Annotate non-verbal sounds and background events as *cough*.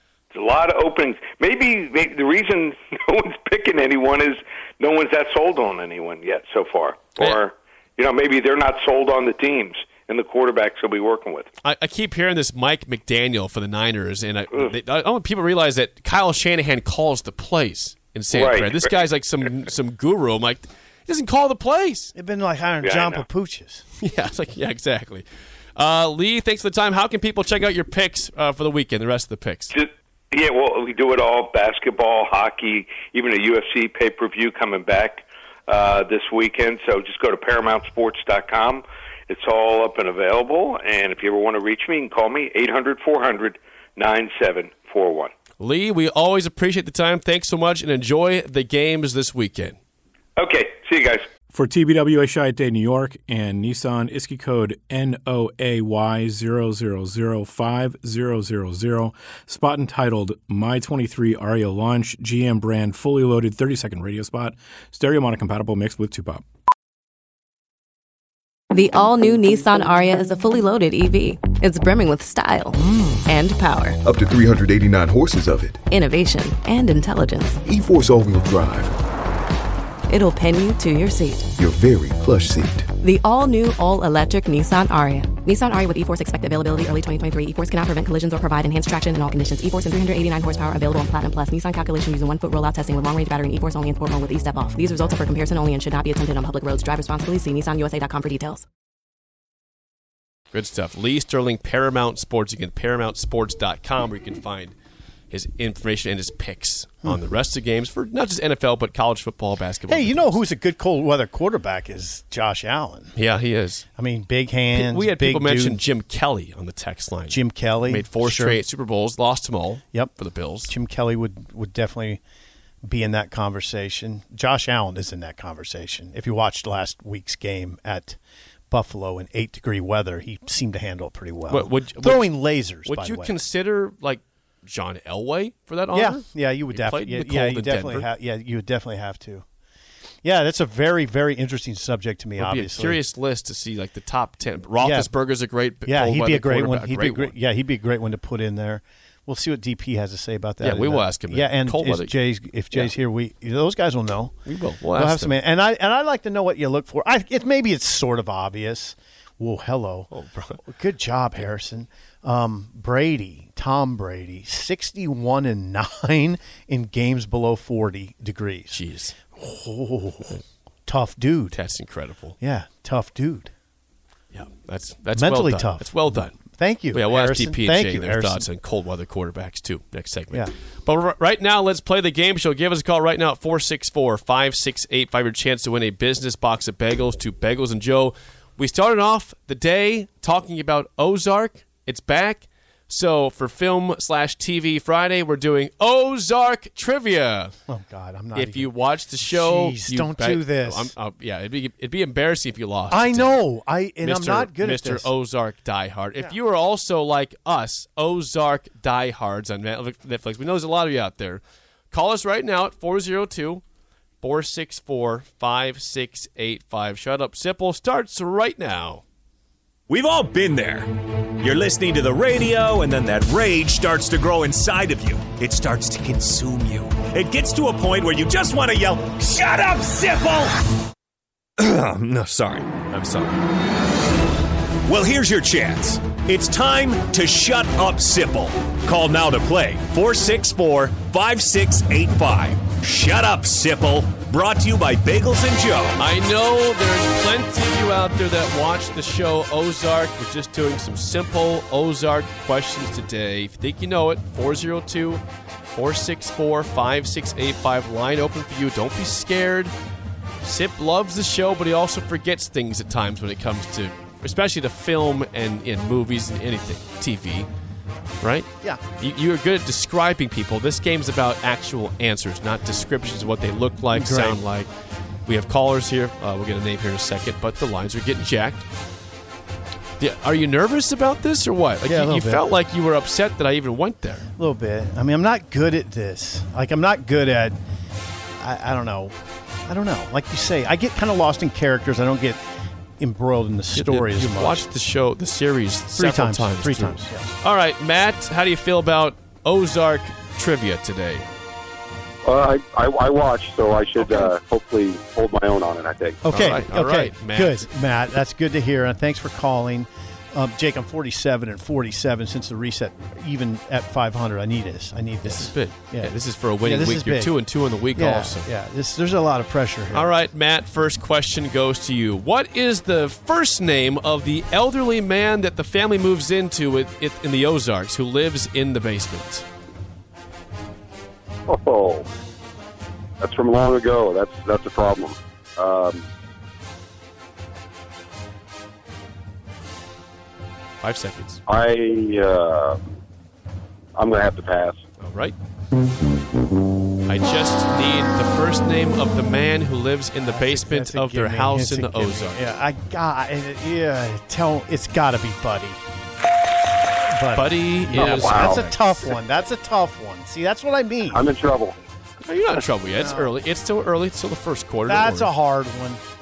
there's a lot of openings. Maybe, maybe the reason *laughs* no one's picking anyone is no one's that sold on anyone yet so far, Yeah. or you know maybe they're not sold on the teams and the quarterbacks they'll be working with. I, I keep hearing this Mike McDaniel for the Niners, and I, they, I don't want people to realize that Kyle Shanahan calls the plays in San Right. Fran. This guy's like some some guru. I'm like, he doesn't call the plays. They've been like hiring Yeah, John know. Papuchas. *laughs* Yeah, it's like yeah, exactly. Uh, Lee, thanks for the time. How can people check out your picks uh, for the weekend? The rest of the picks. Just, yeah, well, we do it all: basketball, hockey, even a UFC pay per view coming back uh, this weekend. So just go to ParamountSports.com. It's all up and available. And if you ever want to reach me, you can call me eight hundred four hundred nine seven four one. Lee, we always appreciate the time. Thanks so much, and enjoy the games this weekend. Okay, see you guys. For TBWA Chiat Day New York and Nissan ISCI code NOAY005000, spot entitled My 23 Ariya Launch, GM brand, fully loaded 30 second radio spot, stereo mono compatible mixed with 2 pop. The all new Nissan Ariya is a fully loaded EV. It's brimming with style mm. and power, Up to 389 horses of it. innovation, and intelligence. E Force all wheel drive. It'll pin you to your seat. Your very plush seat. The all new, all electric Nissan Ariya. Nissan Ariya with E-Force expected availability early 2023. E-Force cannot prevent collisions or provide enhanced traction in all conditions. E-Force and 389 horsepower available on Platinum Plus. Nissan calculation using one foot rollout testing with long range battery E-Force only in sport mode with E-Step off. These results are for comparison only and should not be attempted on public roads. Drive responsibly. See NissanUSA.com for details. Good stuff. Lee Sterling, Paramount Sports. Again, ParamountSports.com, where you can find his information and his picks Hmm. on the rest of the games for not just NFL, but college football, basketball. Hey, you know who's a good cold weather quarterback is Josh Allen. Yeah, he is. I mean, big hands. we had big people mention. Jim Kelly on the text line. Jim Kelly. made four Sure. straight Super Bowls, lost them all. Yep. for the Bills. Jim Kelly would would definitely be in that conversation. Josh Allen is in that conversation. If you watched last week's game at Buffalo in eight degree weather, he seemed to handle it pretty well. What- would- Throwing lasers. Would by you the way. consider like John Elway for that honor? Yeah, yeah, you would definitely. Yeah, yeah, you definitely have. Yeah, you would definitely have to. Yeah, that's a very, very interesting subject to me. It'd obviously, curious list to see like the top ten. Roethlisberger's a great. Yeah, he'd be a great one. He'd a be great great. one. Yeah, he'd be a great one to put in there. We'll see what DP has to say about that. Yeah, we will ask him that. Yeah, and Cold. Jay's if Jay's here, we those guys will know. We will. We'll We'll have some, them. and I and I like to know what you look for. I it maybe it's sort of obvious. Well, hello. Oh, Good job, Harrison. Um, Brady, Tom Brady, sixty-one and nine *laughs* in games below forty degrees. Jeez, Oh, tough dude. that's incredible. Yeah, tough dude. Yeah, that's that's Mentally well done. tough. That's well done. Thank you. Yeah, we'll ask. DP and Thank Jay you, their Harrison. thoughts on cold weather quarterbacks too. Next segment. Yeah. But right now, let's play the game show. Give us a call right now at 464 568 5 your chance to win a business box of bagels to Bagels and Joe. We started off the day talking about Ozark. It's back. So for film slash TV Friday, we're doing Ozark trivia. Oh God, I'm not. if even- you watch the show, Jeez, you don't bet- do this. I'm- uh, yeah, it'd be it'd be embarrassing if you lost. I know. I and Mr. I'm not good Mr. at this. Mr. Ozark diehard. If you are also like us, Ozark diehards on Netflix, we know there's a lot of you out there. Call us right now at 402 464 5685. Shut up, Sipple starts right now. We've all been there. You're listening to the radio, and then that rage starts to grow inside of you. It starts to consume you. It gets to a point where you just want to yell, Shut up, Sipple! *clears throat* no, sorry. I'm sorry. Well, here's your chance. It's time to shut up, Sipple. Call now to play 464 5685. Shut up, Sipple. Brought to you by Bagels and Joe. I know there's plenty of you out there that watch the show Ozark. We're just doing some simple Ozark questions today. If you think you know it, 402 464 5685. Line open for you. Don't be scared. Sip loves the show, but he also forgets things at times when it comes to, especially to film and in movies and anything, TV. Right? Yeah. You, you are good at describing people. This game's about actual answers, not descriptions of what they look like, Great. sound like. We have callers here. Uh, we'll get a name here in a second, but the lines are getting jacked. Yeah, are you nervous about this or what? Like Yeah, a you, you felt like you were upset that I even went there. A little bit. I mean, I'm not good at this. Like, I'm not good at. I, I don't know. I don't know. Like you say, I get kind of lost in characters. I don't get embroiled in the story you, as You've much. watched the show, the series, Three several times. Three through. times, yes. All right, Matt, how do you feel about Ozark trivia today? Uh, I, I, I watch, so I should uh, hopefully hold my own on it. I think. Okay. All right, all okay. right, Matt. Good, Matt. That's good to hear. And thanks for calling. Um, Jake, I'm 47 and 47 since the reset. Even at 500, I need this. I need this. This is big. Yeah. Yeah, this is for a winning Yeah, this week. is You're big. two and two in the week Yeah, also. yeah. This, there's a lot of pressure here. All right, Matt, first question goes to you. What is the first name of the elderly man that the family moves into with it in the Ozarks who lives in the basement? Oh, that's from long ago. That's that's a problem. Um, Five seconds. I uh, I'm gonna have to pass. All right. I just need the first name of the man who lives in the basement a of their gimme. house It's in the gimme. Ozarks. Yeah, I got. Yeah, tell. It's got to be Buddy. Buddy. Buddy Oh, is. wow. That's a tough one. That's a tough one. See, that's what I mean. I'm in trouble. Oh, you're not in trouble yet. It's early. It's still early. It's still the first quarter. Don't That's worry. a hard one.